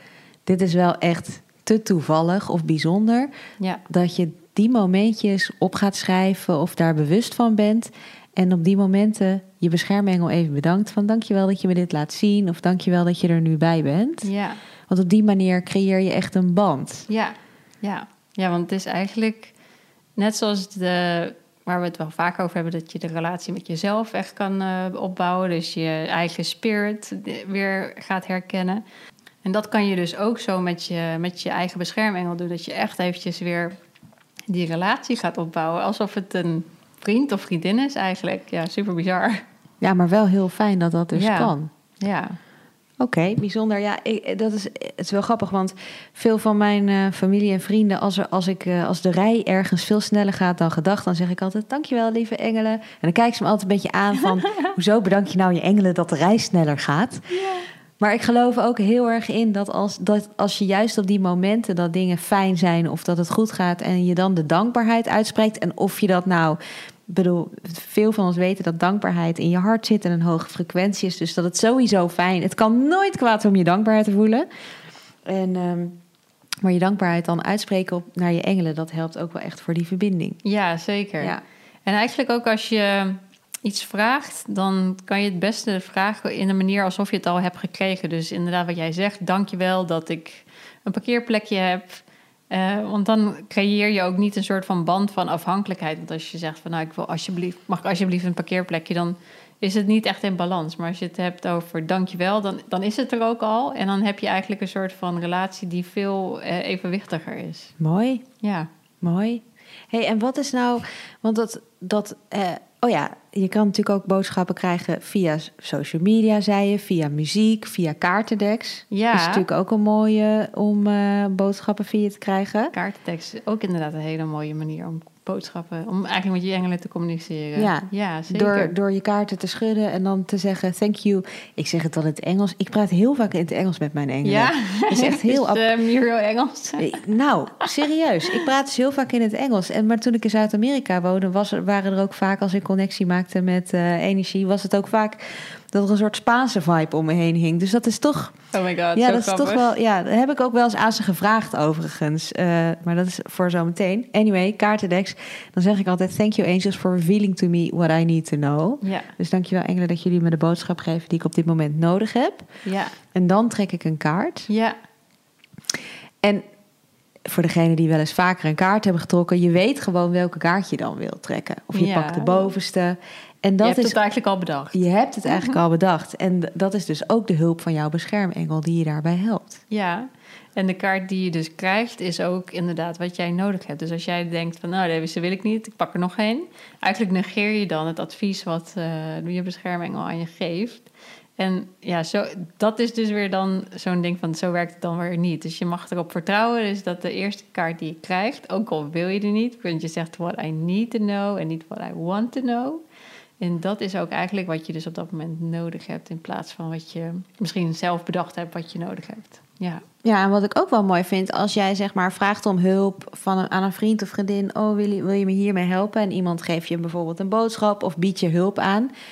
dit is wel echt te toevallig of bijzonder, Ja, dat je die momentjes op gaat schrijven of daar bewust van bent. En op die momenten je beschermengel even bedankt van dankjewel dat je me dit laat zien of dankjewel dat je er nu bij bent. ja. Want op die manier creëer je echt een band. Ja, ja. ja, want het is eigenlijk net zoals de, waar we het wel vaak over hebben, dat je de relatie met jezelf echt kan eh, opbouwen. Dus je eigen spirit weer gaat herkennen. En dat kan je dus ook zo met je, met je eigen beschermengel doen. Dat je echt eventjes weer die relatie gaat opbouwen. Alsof het een vriend of vriendin is eigenlijk. Ja, super bizar. Ja, maar wel heel fijn dat dat dus Ja. kan. Ja, Oké, bijzonder. Ja, ik, dat is, het is wel grappig, want veel van mijn eh, familie en vrienden, als, er, als, ik, eh, als de rij ergens veel sneller gaat dan gedacht, dan zeg ik altijd: Dankjewel, lieve engelen. En dan kijken ze me altijd een beetje aan van: Hoezo bedank je nou je engelen dat de rij sneller gaat? Maar ik geloof ook heel erg in dat als, dat als je juist op die momenten dat dingen fijn zijn of dat het goed gaat en je dan de dankbaarheid uitspreekt. En of je dat nou, bedoel, veel van ons weten dat dankbaarheid in je hart zit en een hoge frequentie is. Dus dat het sowieso fijn. Het kan nooit kwaad om je dankbaar te voelen. En, ehm, maar je dankbaarheid dan uitspreken op, naar je engelen, dat helpt ook wel echt voor die verbinding. ja zeker. Ja. En eigenlijk ook als je iets vraagt, dan kan je het beste vragen in een manier alsof je het al hebt gekregen. Dus inderdaad, wat jij zegt, dankjewel dat ik een parkeerplekje heb. Eh, want dan creëer je ook niet een soort van band van afhankelijkheid. Want als je zegt van nou, ik wil alsjeblieft, mag ik alsjeblieft een parkeerplekje, dan is het niet echt in balans. Maar als je het hebt over dankjewel, dan, dan is het er ook al. En dan heb je eigenlijk een soort van relatie die veel eh, evenwichtiger is. Mooi. Ja. Mooi. Hey, en wat is nou, want dat, dat eh, oh ja, je kan natuurlijk ook boodschappen krijgen via social media, zei je, via muziek, via kaartendeks. Ja. Dat is natuurlijk ook een mooie om eh, boodschappen via te krijgen. Kaartentekst is ook inderdaad een hele mooie manier om boodschappen, om eigenlijk met je engelen te communiceren. Ja. ja zeker. Door, door je kaarten te schudden en dan te zeggen thank you. Ik zeg het dan in het Engels. Ik praat heel vaak in het Engels met mijn engelen. ja, Dat is echt heel is, eh, Muriel Engels. Eh, Nou, serieus. Ik praat dus heel vaak in het Engels. En, maar toen ik in Zuid-Amerika woonde, was waren er ook vaak, als ik connectie maakte met eh, energie, was het ook vaak dat er een soort Spaanse vibe om me heen hing. Dus dat is toch, Oh my god, ja, zo dat is toch wel, ja, dat heb ik ook wel eens aan ze gevraagd overigens. Eh, maar dat is voor zometeen. Anyway, kaartendeks. Dan zeg ik altijd, thank you angels for revealing to me what I need to know. Ja, Dus dankjewel engelen dat jullie me de boodschap geven die ik op dit moment nodig heb. ja, En dan trek ik een kaart. ja, En voor degenen die wel eens vaker een kaart hebben getrokken, je weet gewoon welke kaart je dan wilt trekken. Of je Ja. pakt de bovenste. En je hebt is. het eigenlijk al bedacht. Je hebt het eigenlijk al bedacht. En dat is dus ook de hulp van jouw beschermengel die je daarbij helpt. Ja, en de kaart die je dus krijgt is ook inderdaad wat jij nodig hebt. Dus als jij denkt van nou, deze wil ik niet, ik pak er nog één. Eigenlijk negeer je dan het advies wat eh, je beschermengel aan je geeft. En ja, zo, dat is dus weer dan zo'n ding van zo werkt het dan weer niet. Dus je mag erop vertrouwen dus dat de eerste kaart die je krijgt, ook al wil je er niet, want je zegt what I need to know en niet what I want to know. En dat is ook eigenlijk wat je dus op dat moment nodig hebt, in plaats van wat je misschien zelf bedacht hebt wat je nodig hebt. Ja. Ja, en wat ik ook wel mooi vind, als jij zeg maar vraagt om hulp van een, aan een vriend of vriendin, oh wil je, wil je me hiermee helpen? En iemand geeft je bijvoorbeeld een boodschap of biedt je hulp aan.